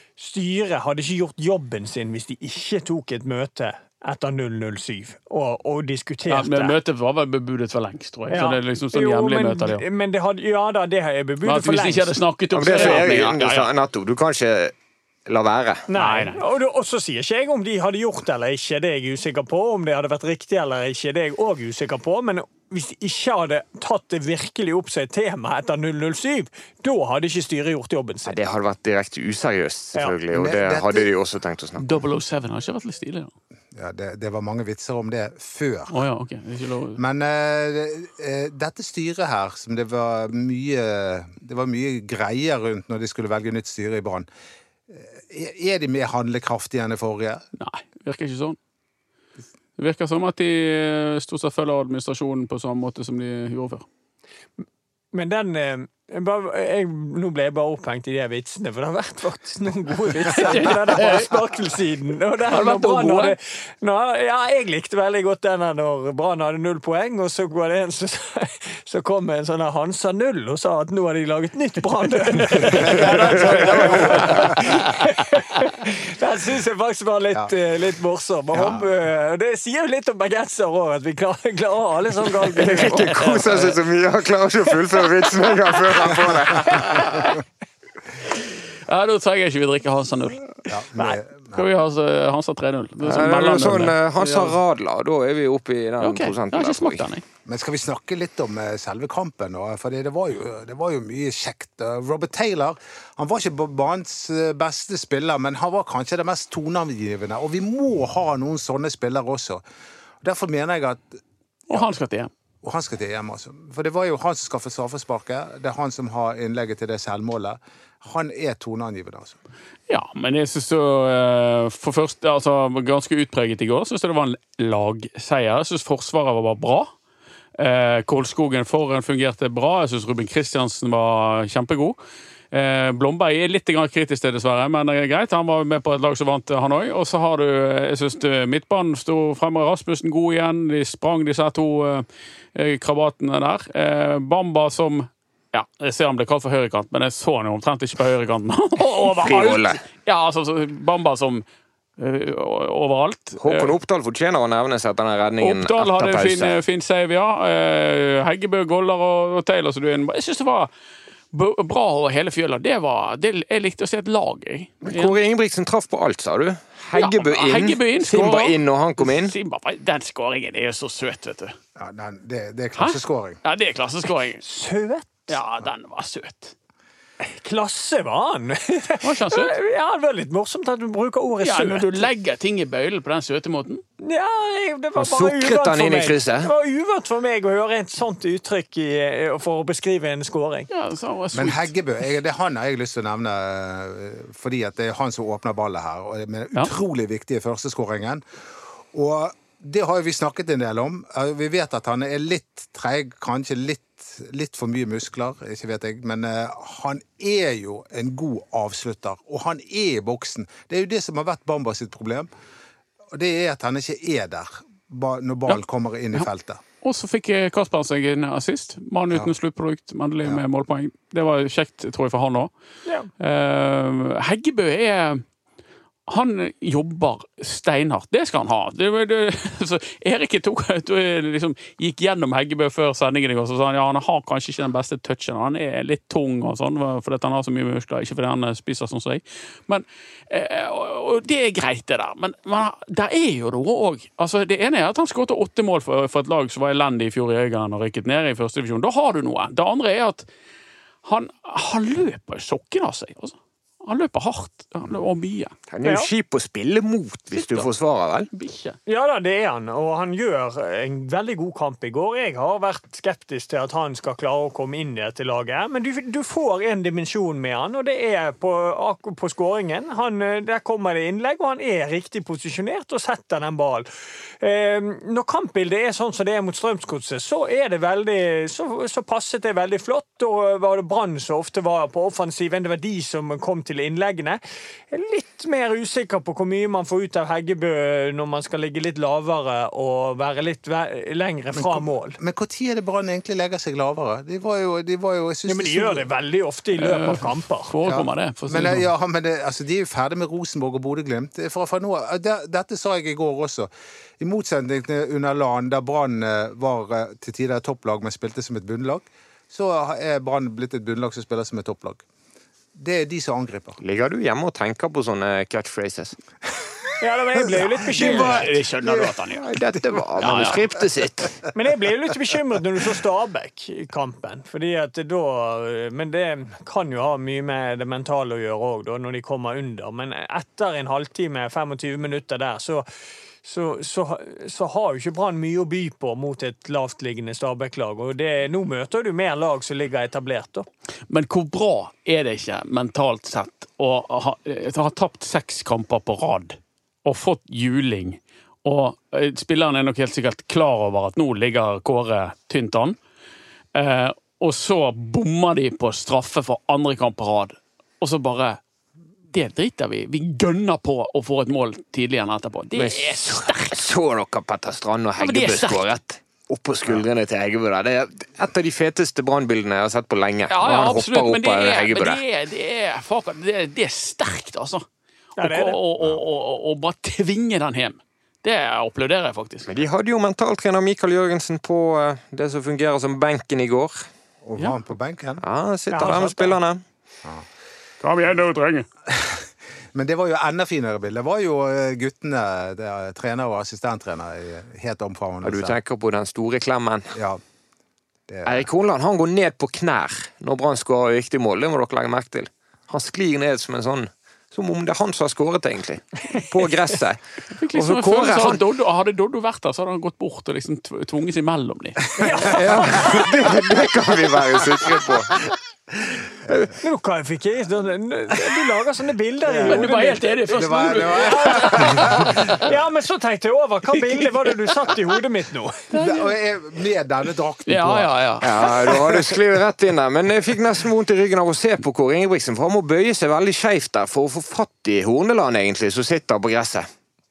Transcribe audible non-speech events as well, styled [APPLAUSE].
styret hadde ikke gjort jobben sin hvis de ikke tok et møte etter 007 og, og Ja, diskuterte. men Møtet var vel bebudet for lengst, tror jeg. Ja. Så det er liksom sånn Jo, hjemlige men- møter, det òg. Men det hadde, ja da, det har jeg Men bebudet at for Hvis de ikke hadde lengst. snakket Ja, om men det som Ja, er ja, ja, ja. nettopp, Du kan ikke la være. Nei, Nei, nei. Og, det- og så sier ikke jeg om de hadde gjort det eller ikke, det er jeg usikker på. Om det hadde vært riktig eller ikke, det er jeg òg usikker på. Men hvis de ikke hadde tatt det virkelig opp seg temaet etter 007, da hadde ikke styret gjort jobben Nei, sin. Det hadde vært direkte useriøst, selvfølgelig, og Men det dette- hadde de jo også tenkt å [LAUGHS] snakke om. 007 har ikke vært litt stilig, da. Ja, det, det var mange vitser om det før. Å ja, ok. Det er ikke lov. Men eh, eh, dette styret her, som det var mye Det var mye greier rundt når de skulle velge nytt styre i Brann. eh, Er de mer handlekraftige enn det forrige? Nei, virker ikke sånn. Det virker som at de eh, stort sett følger administrasjonen på samme måte som de gjorde før. Men den eh, jeg bare, jeg, Nå ble jeg bare opphengt i de vitsene, for det har vært faktisk noen gode vitser. på den der sparkelsiden. Og der, Har det vært når Brann noen gode? hadde- når- ja, jeg likte veldig godt den her når Brann hadde null poeng, og så, går det en, så, så kom en sånn her Hansa Null og sa at nå hadde de laget nytt Brann. [LAUGHS] Ja, den så jeg, den var god. Den syns jeg faktisk var litt, Ja. eh, litt morsom. Og håper- og det sier jo litt om bergensere òg, at vi klarer, klarer alle sånne [LAUGHS] ganger. Ikke koser seg så mye, han klarer ikke å fullføre vitsen en gang før han får [LAUGHS] det. Ja, Da trenger jeg ikke vi drikke Hansa 0. Ja, med, Skal vi ha eh, Hansa 3-0? Det er Ja, det er noe sånn, mellomnull, det. eh, han sa radla, og da er vi oppe i den Ja, ok. Jeg prosenten. der, har ikke tror jeg. smakt den, jeg. men skal vi snakke litt om eh, selve kampen? nå? Fordi det var, jo, det var jo mye kjekt. Eh, Robert Taylor han var ikke banens eh, beste spiller, men han var kanskje det mest toneangivende. Og vi må ha noen sånne spillere også. Derfor mener jeg at Og han skal til hjem. Og han skal til EM, altså. For det var jo han som skaffet straffesparket. Det er han som har innlegget til det selvmålet. Han er toneangivende, altså. Ja, men jeg syns jo eh, For først, altså ganske utpreget i går, syns jeg det var en lagseier. Jeg syns Forsvaret var bare bra. Eh, Kolskogen foran fungerte bra. Jeg syns Ruben Kristiansen var kjempegod. Eh, Blomberg er litt grann kritisk til, dessverre, men det er greit. Han var med på et lag som vant, han òg. Og så har du eh, Jeg syns midtbanen sto fremover. Rasmussen god igjen. De sprang, disse to eh, eh, krabatene der. Eh, Bamba som ja, jeg ser han ble kalt for høyrekant, men jeg så han jo omtrent ikke på høyrekanten. [LAUGHS] Fri rolle. overalt! Ja, altså, så Bamba som eh, overalt. Håkon Oppdal fortjener å nevnes etter den redningen Oppdal hadde etter en fin, eh, pause. fin save, ja. Eh, Heggebø, Goller og, og Taylor som du er inne på. Jeg syns det var b- bra over hele fjøla. Det var, det, jeg likte å se et lag, jeg. Kåre Ingebrigtsen traff på alt, sa du. Heggebø Ja, inn, Heggebø inn, Simba skårer. inn, og han kom inn. Simba, den skåringen er jo så søt, vet du. Ja, nei, det, det er Hæ? klasseskåring. Ja, det er klasseskåring. Søt! Ja, den var søt. Klasse var han! Var ikke han søt? [LAUGHS] Ja, det var litt morsomt at du bruker ordet Ja, når søt. du legger ting i bøylen på den søte måten. Ja, jeg- det var Han bare sukret uvant han for inn i meg. krysset. Det var uvant for meg å høre et sånt uttrykk i, eh, for å beskrive en scoring. Ja, så var Men sweet. Heggebø jeg, det er han jeg har lyst til å nevne, eh, fordi at det er han som åpner ballet her. og det- Med den Ja. utrolig viktige førsteskåringen. Og det har jo vi snakket en del om. Eh, Vi vet at han er litt treig, kanskje litt, litt for mye muskler, ikke vet jeg. Men eh, han er jo en god avslutter, og han er i boksen. Det er jo det som har vært Bamba sitt problem, og det er at han ikke er der ba- når ballen kommer inn i feltet. Og så fikk eh, Kasper seg en assist. Mann uten sluttprodukt, endelig med målpoeng. Det var kjekt, tror jeg, for han òg. Ja. Eh, Heggebø er han jobber steinhardt. Det skal han ha. Det, var- det, [LAUGHS] så Erik tok, liksom, gikk gjennom Heggebø før sendingen i går så sa han ja, han har kanskje ikke den beste touchen. Han er litt tung og sånn fordi at han har så mye muskler. Ikke fordi han spiser sånn som jeg. Men, eh, og, og det er greit, det der. Men, men der er jo noe òg. Altså, det ene er at han skåret åtte mål for, for et lag som var elendig i fjor i Øygarden og rykket ned i første divisjon. Da har du noe. Det andre er at han, han løper sokken av seg. Altså. Han løper hardt han løper, og mye. Han er jo kjip å spille mot, hvis du forsvarer, vel? Bikkje. ja da, det er han, og han gjør en veldig god kamp i går. Jeg har vært skeptisk til at han skal klare å komme inn i dette laget, men du, du får en dimensjon med han, og det er på, ak- på skåringen. Han, eh, der kommer det innlegg, og han er riktig posisjonert og setter den ballen. Eh, når kampbildet er sånn som det er mot Strømsgodset, så er det veldig så, så passet det veldig flott. Og eh, var det Brann som ofte var på offensiven. Det var de som kom til innleggene. Jeg er Litt mer usikker på hvor mye man får ut av Heggebø når man skal ligge litt lavere og være litt ve- lengre fra mål. Men når er det Brann egentlig legger seg lavere? De var jo, de var jo jeg synes Ja, men de de så- gjør det veldig ofte i løpet av kamper. Forekommer det. For å si Men, det eh, sånn. ja, men det, altså, de er jo ferdig med Rosenborg og Bodø-Glimt. Fra, fra nå, av- det- dette sa jeg i går også. I motsetning til under LAN, der Brann eh, var eh, til tider et topplag, men spilte som et bunnlag, så er Brann blitt et bunnlag som spiller som et topplag. det er de som angriper. Ligger du hjemme og tenker på sånne catchphrases? Ja, da, men jeg ble jo litt bekymret. Det skjønner du at han gjør. Nei, dette var manuskriptet sitt. Men jeg ble jo litt bekymret når du så Stabæk i kampen. Fordi at da Men det kan jo ha mye med det mentale å gjøre òg, da, når de kommer under. Men etter en halvtime, 25 minutter der, så så, så, så har jo ikke Brann mye å by på mot et lavtliggende Stabæk-lag. Og det, nå møter du mer lag som ligger etablert, da. Men hvor bra er det ikke mentalt sett å ha, ha tapt seks kamper på rad og fått juling? Og eh, spilleren er nok helt sikkert klar over at nå ligger Kåre tynt an. Eh, og så bommer de på straffe for andre kamp på rad. Og så bare Det driter vi i. Vi gønner på å få et mål tidlig igjen etterpå. Det Men er så, så dere Petter Strand og men det er Heggebø sterkt. skåret? Oppå skuldrene til Heggebø. der. Det er et av de feteste brannbildene jeg har sett på lenge. Ja, Når ja, han hopper absolutt. Men opp det av er, Heggebø men der. det er, det er, fuck, det er, det er sterkt, altså. Ja, det er det. Og, og, og, og, og, og bare tvinge den hjem. Det applauderer jeg faktisk. Men de hadde jo mentaltrener Mikael Jørgensen på eh, det som fungerer som benken i går. Og var han på benken? Ja, han sitter Ja, han der med satt der. spillerne. Kom igjen, nå, trenger. Men det var jo enda finere bilde. Det var jo eh, guttene, det er trener og assistenttrener, i helt omfavnelse. Ja, du tenker på den store klemmen. Ja. Det, Eirik Horneland han går ned på knær når Brann skårer viktig mål. Det må dere legge merke til. Han sklir ned som en sånn Som om det er han som har skåret, egentlig. På gresset. [LAUGHS] Og Liksom, så en Kåre, følelse av at han Doddo, hadde Doddo vært der, så hadde han gått bort og liksom tv- tvunget seg mellom dem. ja, det, det kan vi være sikre på. Nå hva jeg fikk jeg Du lager sånne bilder i Men du hodet var mitt. helt enig først det var, nå. det var [LAUGHS] [LAUGHS] Ja, men så tenkte jeg over. Hva bilde var det du satt i hodet mitt nå? Og jeg- Med denne drakten Ja, på. ja, ja. Ja, da har du sklidd rett inn der. Men jeg fikk nesten vondt i ryggen av å se på Kåre Ingebrigtsen, for han må bøye seg veldig skeivt der for å få fatt i Horneland, egentlig, som sitter på gresset.